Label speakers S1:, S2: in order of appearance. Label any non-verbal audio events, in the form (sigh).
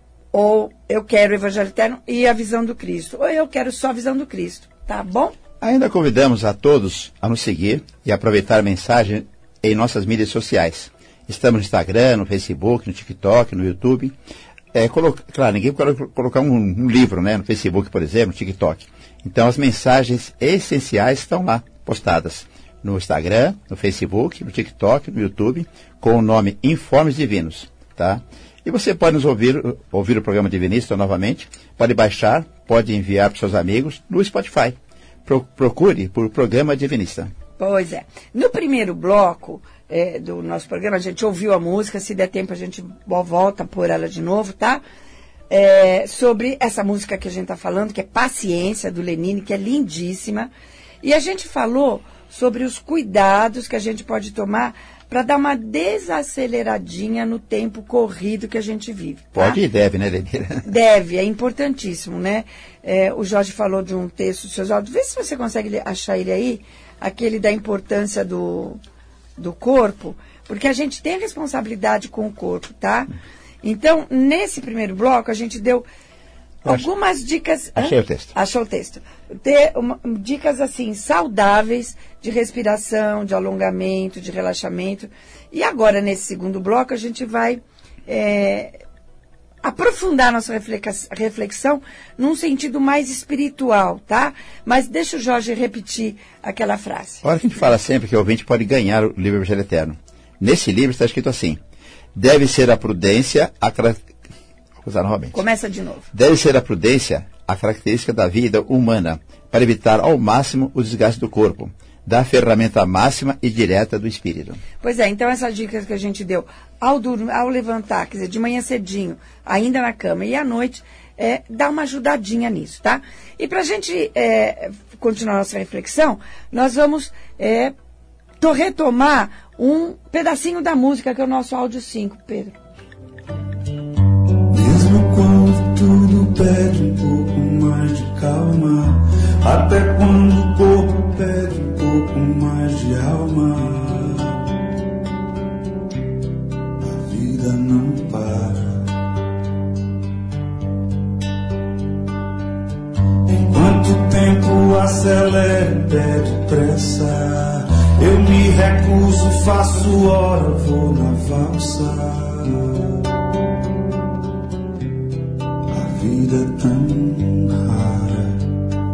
S1: Ou eu quero Evangelho Eterno e a visão do Cristo. Ou eu quero só a visão do Cristo, tá bom?
S2: Ainda convidamos a todos a nos seguir e aproveitar a mensagem em nossas mídias sociais. Estamos no Instagram, no Facebook, no TikTok, no YouTube. É, claro, ninguém pode colocar um, um, livro né, no Facebook, por exemplo, no TikTok. Então as mensagens essenciais estão lá postadas no Instagram, no Facebook, no TikTok, no YouTube, com o nome Informes Divinos. Tá? E você pode nos ouvir, ouvir o programa Divinista novamente, pode baixar, pode enviar para seus amigos no Spotify. Pro, procure por Programa Divinista.
S1: Pois é. No primeiro bloco, é, do nosso programa. A gente ouviu a música, se der tempo a gente volta por ela de novo, tá? É, sobre essa música que a gente está falando, que é Paciência, do Lenine, que é lindíssima. E a gente falou sobre os cuidados que a gente pode tomar para dar uma desaceleradinha no tempo corrido que a gente vive.
S2: Tá? Pode e deve, né, Lenine? (laughs)
S1: Deve, é importantíssimo, né? É, o Jorge falou de um texto do seu Jorge. Vê se você consegue achar ele aí, aquele da importância do do corpo, porque a gente tem responsabilidade com o corpo, tá? Então, nesse primeiro bloco, a gente deu algumas dicas.
S2: Achei hã? o texto.
S1: Achou o texto. Ter uma, dicas assim, saudáveis de respiração, de alongamento, de relaxamento. E agora, nesse segundo bloco, a gente vai é, aprofundar nossa reflexão num sentido mais espiritual, tá? Mas deixa o Jorge repetir aquela frase.
S2: Olha que a gente fala sempre que o ouvinte pode ganhar o livro Evangelho Eterno. Nesse livro está escrito assim: deve ser a prudência a.
S1: Começa de novo.
S2: Deve ser a prudência a característica da vida humana para evitar ao máximo o desgaste do corpo da ferramenta máxima e direta do espírito.
S1: Pois é, então essas dicas que a gente deu ao, dormir, ao levantar, quer dizer, de manhã cedinho, ainda na cama e à noite, é, dá uma ajudadinha nisso, tá? E para a gente é, continuar nossa reflexão, nós vamos é, retomar um pedacinho da música que é o nosso áudio 5, Pedro.
S3: Mesmo quando tudo pede um pouco mais de calma, até quando o corpo mais de alma, a vida não para. Enquanto o tempo acelera pede pressa, eu me recuso, faço hora, vou na valsa. A vida é tão.